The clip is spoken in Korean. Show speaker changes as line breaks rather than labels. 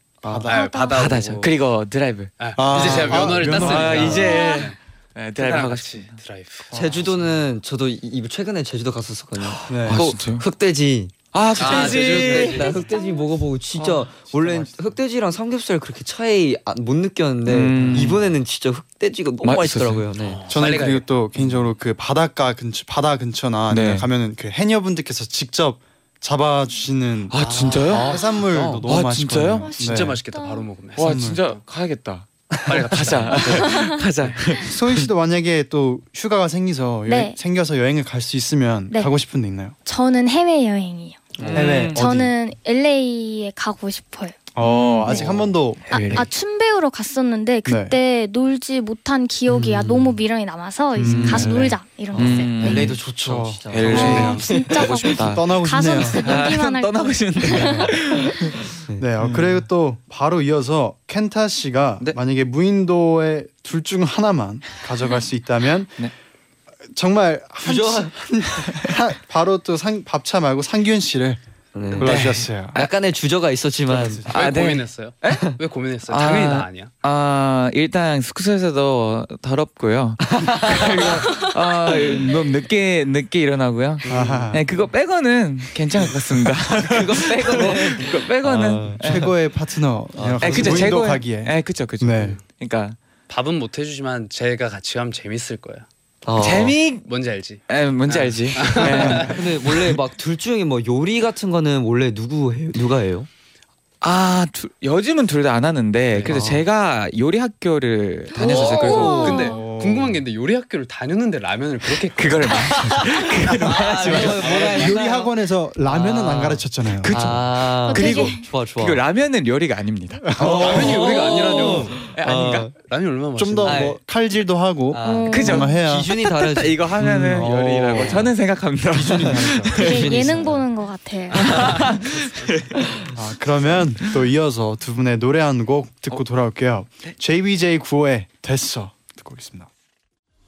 아, 바다
바다죠. 그리고 드라이브.
아,
아,
이제 제가
아,
면허를
면허.
땄으니까
아, 이제 네, 드라이브
친구랑
하고 싶.
같이 드라이브.
제주도는 저도 이- 이 최근에 제주도 갔었거든요.
네.
아,
그
진짜요?
흑돼지.
아
아,
흑돼지. 아,
제주도.
나 흑돼지 먹어보고 진짜 원래
맛있어.
흑돼지랑 삼겹살 그렇게 차이 아- 못 느꼈는데
음.
이번에는 진짜 흑돼지가 너무
맛있었어요.
맛있더라고요. 네.
저는
빨리
그리고 또 개인적으로 그 바닷가 근처 바다 근처나 아니면
네.
가면은 그 해녀분들께서 직접 잡아주시는
아 진짜요?
해산물도
아,
너무
아,
맛있거든요.
진짜요?
진짜
네.
맛있겠다.
어.
바로 먹으면.
와
해산물.
진짜 가야겠다. 빨리 가자. 가자.
소희 씨도 만약에 또 휴가가 생기서 여행-
네.
생겨서 여행을 갈 수 있으면
네.
가고 싶은 데 있나요?
저는 해외 여행이요.
해외 어디?
저는 LA에 가고 싶어요.
어 아직 한 번도
아,
해외.
아, 춤 배우러 갔었는데 그때 놀지 못한 기억이 야, 너무 미련이 남아서 이제
음,
가서
네.
놀자 이런 거였어요.
음.
네.
LA도 좋죠.
저
진짜.
LA.
어, 진짜 가고 싶다.
떠나고
가서
싶네요.
진짜 놀기만 할 거.
아, 떠나고 싶은데.
네, 어, 그리고 또 바로 이어서 켄타 씨가
음. 네.
만약에 무인도에 둘 중 하나만 가져갈 수 있다면
네.
정말 한
부정-
씨- 하- 바로 또 상, 밥차 말고 상균 씨를
네.
골라주셨어요.
약간의 주저가 있었지만
왜
아, 네.
고민했어요? 왜 고민했어요?
아.
당연히 나 아니야.
아 일단 숙소에서도 더럽고요. 그리고 아, 너무 늦게 늦게 일어나고요.
아하.
네 그거 빼고는 괜찮을 것 같습니다. 그거 빼고는 그거 빼고는. 네.
아, 최고의 파트너.
네, 그죠
아, 무인도
제거
가기에.
네 그죠 그죠.
네.
그러니까
밥은 못 해주지만 제가 같이 가면 재밌을 거예요.
어.
재미.
뭔지 알지?
에 뭔지 알지. 네.
근데 원래 막 둘 중에 뭐 요리 같은 거는 원래 누구 해요? 누가 해요?
아 두, 요즘은 둘 다 안 하는데 그래서
아.
제가 요리 학교를 다녔었어요. 그래서
오.
근데
오.
궁금한 게 있는데 요리 학교를 다녔는데 라면을 그렇게
그걸 막
아,
어. 요리 학원에서 라면은
아.
안 가르쳤잖아요.
그쵸.
아,
되게-
그리고 좋아 좋아. 어.
그리고 라면은 요리가 아닙니다.
라면이 요리가 아니라뇨.
에, 아닌가?
라면이 얼마나 맛있어?
좀 더
아이.
뭐 칼질도 하고
아,
그죠?
정말 해야
기준이 다르죠.
이거 하면은
음. 어.
요리라고 저는 생각합니다.
되게
기준이
예능
있어요.
보는 것 같아요.
아, 그러면 또 이어서 두 분의 노래 한 곡 듣고 돌아올게요. JBJ 9호의 됐어 듣고 오겠습니다.